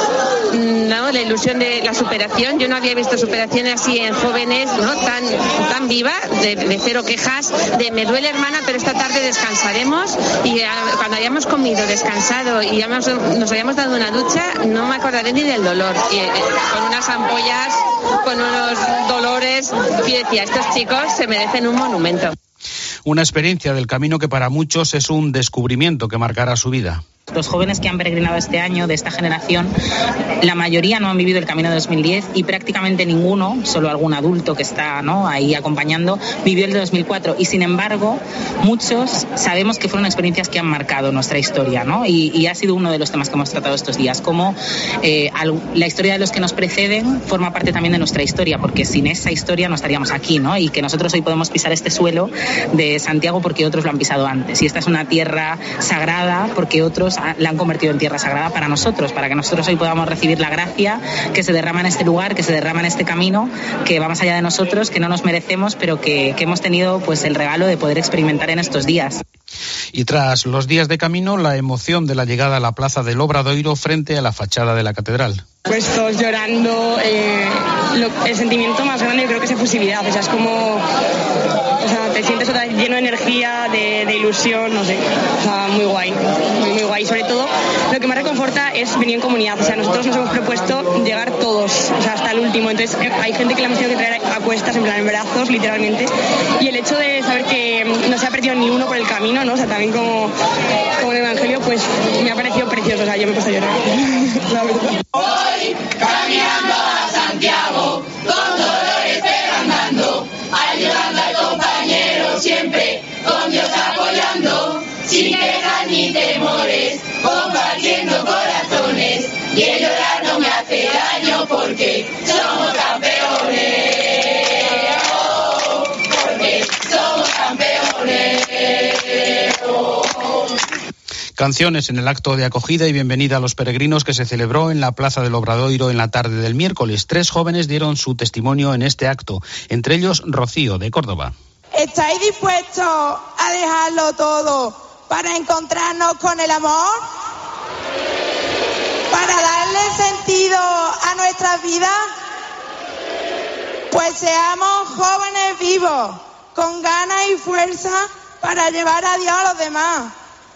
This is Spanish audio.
¿no? La ilusión de la superación. Yo no había visto superación así en jóvenes, ¿no? Tan, tan viva, de, de cero quejas, de me duele hermana, pero esta tarde descansaremos y a, cuando hayamos comido, descansado y hayamos, nos hayamos dado una ducha, no me acordaré ni del dolor. Y, eh, con ampollas, con unos dolores. Y decía, estos chicos se merecen un monumento. Una experiencia del camino que para muchos es un descubrimiento que marcará su vida. Los jóvenes que han peregrinado este año de esta generación, la mayoría no han vivido el camino de 2010 y prácticamente ninguno, solo algún adulto que está ¿no? ahí acompañando, vivió el de 2004. Y sin embargo, muchos sabemos que fueron experiencias que han marcado nuestra historia ¿no? y, ha sido uno de los temas que hemos tratado estos días, como eh, la historia de los que nos preceden forma parte también de nuestra historia, porque sin esa historia no estaríamos aquí ¿no? y que nosotros hoy podemos pisar este suelo de Santiago porque otros lo han pisado antes. Y esta es una tierra sagrada porque otros la han convertido en tierra sagrada para nosotros, para que nosotros hoy podamos recibir la gracia que se derrama en este lugar, que se derrama en este camino, que va más allá de nosotros, que no nos merecemos, pero que, que hemos tenido pues el regalo de poder experimentar en estos días. Y tras los días de camino, la emoción de la llegada a la plaza del Obradoiro frente a la fachada de la catedral. Pues todos llorando, eh, lo, el sentimiento más grande yo creo que es efusividad, o sea, es como, o sea, te sientes otra vez lleno de energía, de, de, ilusión, no sé, o sea, muy guay, muy, guay. Sobre todo, lo que más reconforta es venir en comunidad, o sea, nosotros nos hemos propuesto llegar todos, o sea, hasta el último, entonces hay gente que le hemos tenido que traer a cuestas, en plan, en brazos, literalmente, y el hecho de saber que no se ha perdido ni uno por el camino, ¿no? O sea, también como, como el Evangelio, pues me ha parecido precioso, o sea, yo me he puesto a llorar, la caminando a Santiago, Canciones en el acto de acogida y bienvenida a los peregrinos que se celebró en la Plaza del Obradoiro en la tarde del miércoles. Tres jóvenes dieron su testimonio en este acto, entre ellos Rocío, de Córdoba. ¿Estáis dispuestos a dejarlo todo para encontrarnos con el amor? Para dar sentido a nuestras vidas? Pues seamos jóvenes vivos, con ganas y fuerza para llevar a Dios a los demás.